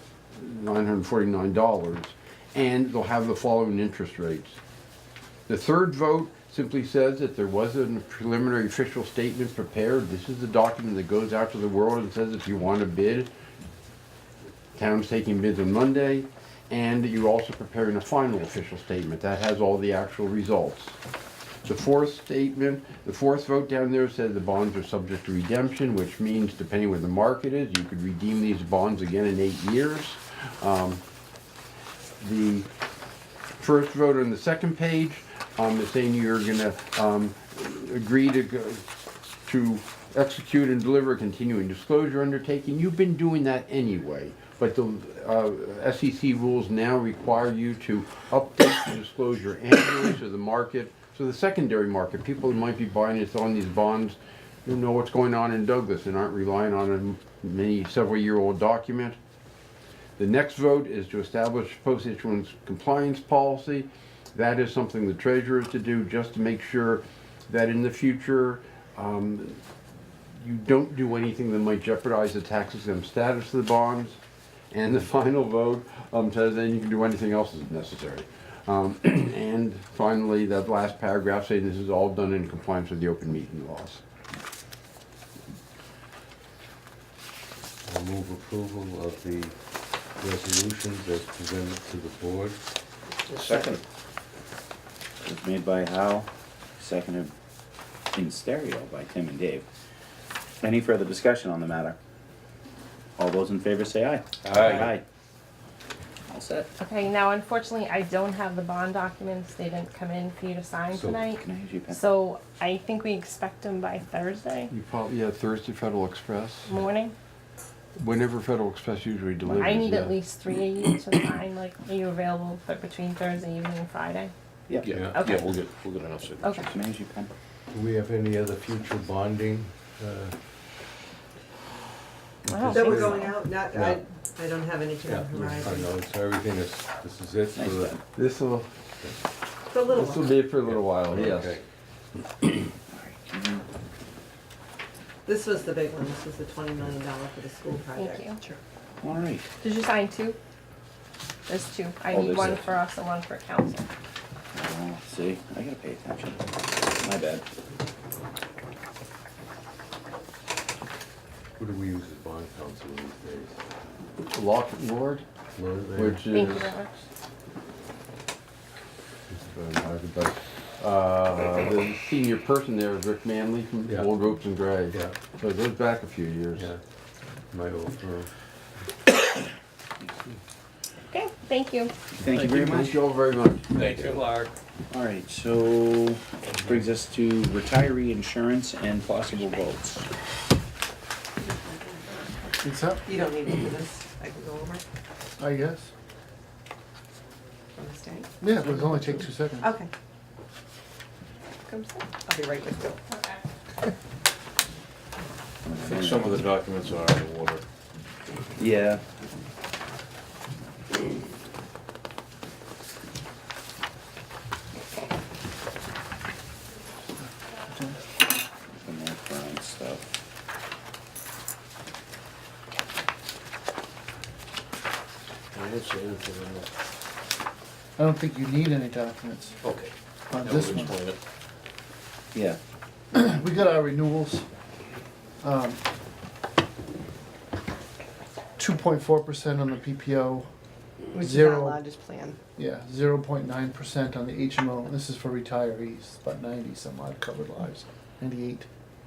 nine hundred and forty-nine dollars, and they'll have the following interest rates. The third vote simply says that there was a preliminary official statement prepared. This is the document that goes out to the world and says if you want to bid, town's taking bids on Monday, and you're also preparing a final official statement. That has all the actual results. The fourth statement, the fourth vote down there said the bonds are subject to redemption, which means depending where the market is, you could redeem these bonds again in eight years. Um, The first vote on the second page, um, is saying you're gonna, um, agree to go, to execute and deliver a continuing disclosure undertaking. You've been doing that anyway, but the, uh, SEC rules now require you to update the disclosure annually to the market, to the secondary market. People who might be buying it on these bonds, you know what's going on in Douglas and aren't relying on a many, several-year-old document. The next vote is to establish post-issuance compliance policy. That is something the treasurer is to do, just to make sure that in the future, um, you don't do anything that might jeopardize the tax exempt status of the bonds. And the final vote, um, says then you can do anything else that's necessary. Um, and finally, that last paragraph saying this is all done in compliance with the open meeting laws. I'll move approval of the resolutions as presented to the board. Second. It's made by Hal, seconded in stereo by Tim and Dave. Any further discussion on the matter? All those in favor say aye. Aye. All set. Okay, now unfortunately, I don't have the bond documents, they didn't come in for you to sign So, tonight. Can I use your pen? So I think we expect them by Thursday You probably, yeah, Thursday Federal Express, morning. whenever Federal Express usually delivers. I need yeah. at least three of you to sign, like, are you available for- between Thursday evening and Friday? Yep. Can Yeah, Okay. yeah, we'll get, we'll get enough signatures. Okay. I use your pen? Do we have any other future bonding? uh, I don't That think we're so. going out, not, I, I don't have any Yeah, time I horizon. know, it's everything is, this is it for Nice the. pen. This'll, The little this'll one. be for a little while, yes. Okay. Mm-hmm. This was the big one. This was the twenty million dollar for the school project. Thank you. All right. Did you sign two? There's two, I Oh, need there's one a- for us and one for council. Well, Uh, see, I gotta pay attention. My bad. What do we use as bond counsel these days? Lock and Lord, What are they? which Thank you is. very much. Uh, the senior person there is Rick Manley from Yeah. Old Ropes and Gray. Yeah, So it goes back a few years. yeah, uh, my old firm. Okay, thank you. Thank you very Thank much. you all very much. Thank you, Lark. All right, so brings us to retiree insurance and possible votes. It's up, You don't need to do this. I can go over I guess. from the state. Yeah, but it'll only take two seconds. Okay, Come sit. I'll be right with you. I think some of the documents are out of order. Yeah. The more current stuff. I didn't see anything in there. I don't think you need any documents Okay. on That would Uh, this one. explain it. Yeah, We got our renewals. Um, Two point four percent on the PPO, Which is our Zero. largest plan. yeah, zero point nine percent on the HMO. This is for retirees, about ninety some odd covered lives, ninety-eight,